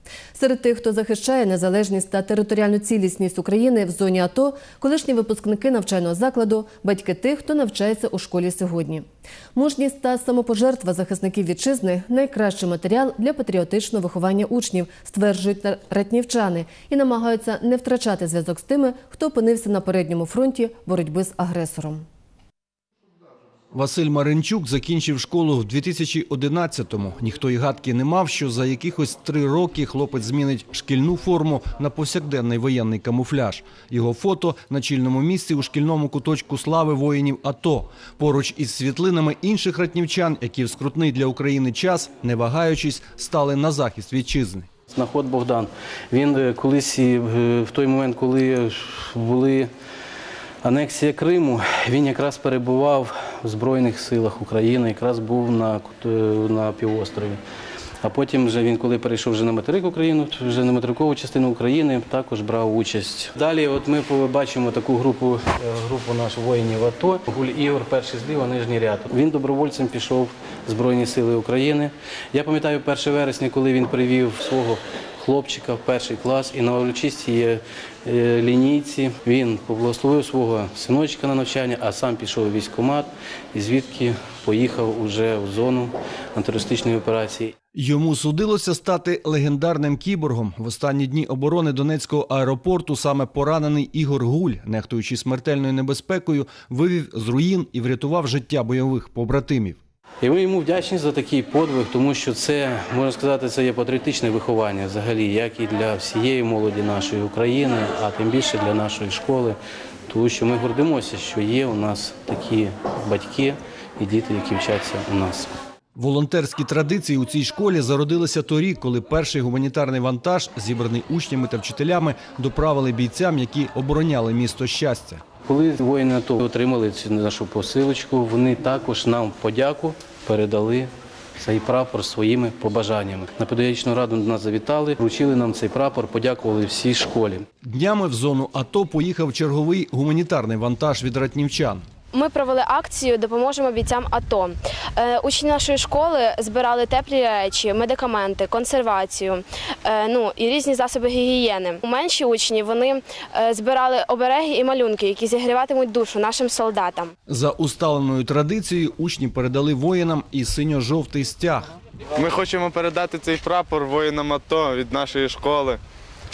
Серед тих, хто захищає незалежність та територіальну цілісність України в зоні АТО, колишні випускники навчального закладу, батьки тих, хто навчається у школі сьогодні. Мужність та самопожертва захисників вітчизни найкращий матеріал для патріотичного виховання учнів, стверджують ратнівчани і намагаються не втрачати зв'язок з тими, хто опинився на передньому фронті боротьби з агресором. Василь Маринчук закінчив школу в 2011-му. Ніхто й гадки не мав, що за якихось три роки хлопець змінить шкільну форму на повсякденний воєнний камуфляж. Його фото на чільному місці у шкільному куточку слави воїнів АТО. Поруч із світлинами інших ратнівчан, які в скрутний для України час, не вагаючись, стали на захист вітчизни. Знаход Богдан. Він е, колись е, в той момент, коли були анексія Криму, він якраз перебував в Збройних силах України, якраз був на, е, на півострові. А потім, вже він, коли перейшов вже на материк Україну, вже на материкову частину України, також брав участь. Далі, от ми побачимо таку групу, е, групу наших воїнів АТО. Гуль Ігор, перший зліва, нижній ряд. Він добровольцем пішов в Збройні Сили України. Я пам'ятаю 1 вересня, коли він привів свого хлопчика в перший клас і на урочистій е, е, лінійці він поблагословив свого синочка на навчання, а сам пішов у військкомат і звідки поїхав уже в зону антитерористичної операції. Йому судилося стати легендарним кіборгом. В останні дні оборони Донецького аеропорту саме поранений Ігор Гуль, нехтуючи смертельною небезпекою, вивів з руїн і врятував життя бойових побратимів. І ми йому вдячні за такий подвиг, тому що це можна сказати, це є патріотичне виховання взагалі, як і для всієї молоді нашої України, а тим більше для нашої школи. Тому що ми гордимося, що є у нас такі батьки і діти, які вчаться у нас. Волонтерські традиції у цій школі зародилися торік, коли перший гуманітарний вантаж, зібраний учнями та вчителями, доправили бійцям, які обороняли місто щастя. Коли воїни АТО отримали цю нашу посилочку, вони також нам подяку передали цей прапор своїми побажаннями. На педагогічну раду нас завітали, вручили нам цей прапор, подякували всій школі. Днями в зону АТО поїхав черговий гуманітарний вантаж від ратнівчан. Ми провели акцію Допоможемо бійцям АТО. Е, Учні нашої школи збирали теплі речі, медикаменти, консервацію, е, ну і різні засоби гігієни. Менші учні вони е, збирали обереги і малюнки, які зігріватимуть душу нашим солдатам. За усталеною традицією учні передали воїнам і синьо-жовтий стяг. Ми хочемо передати цей прапор воїнам АТО від нашої школи.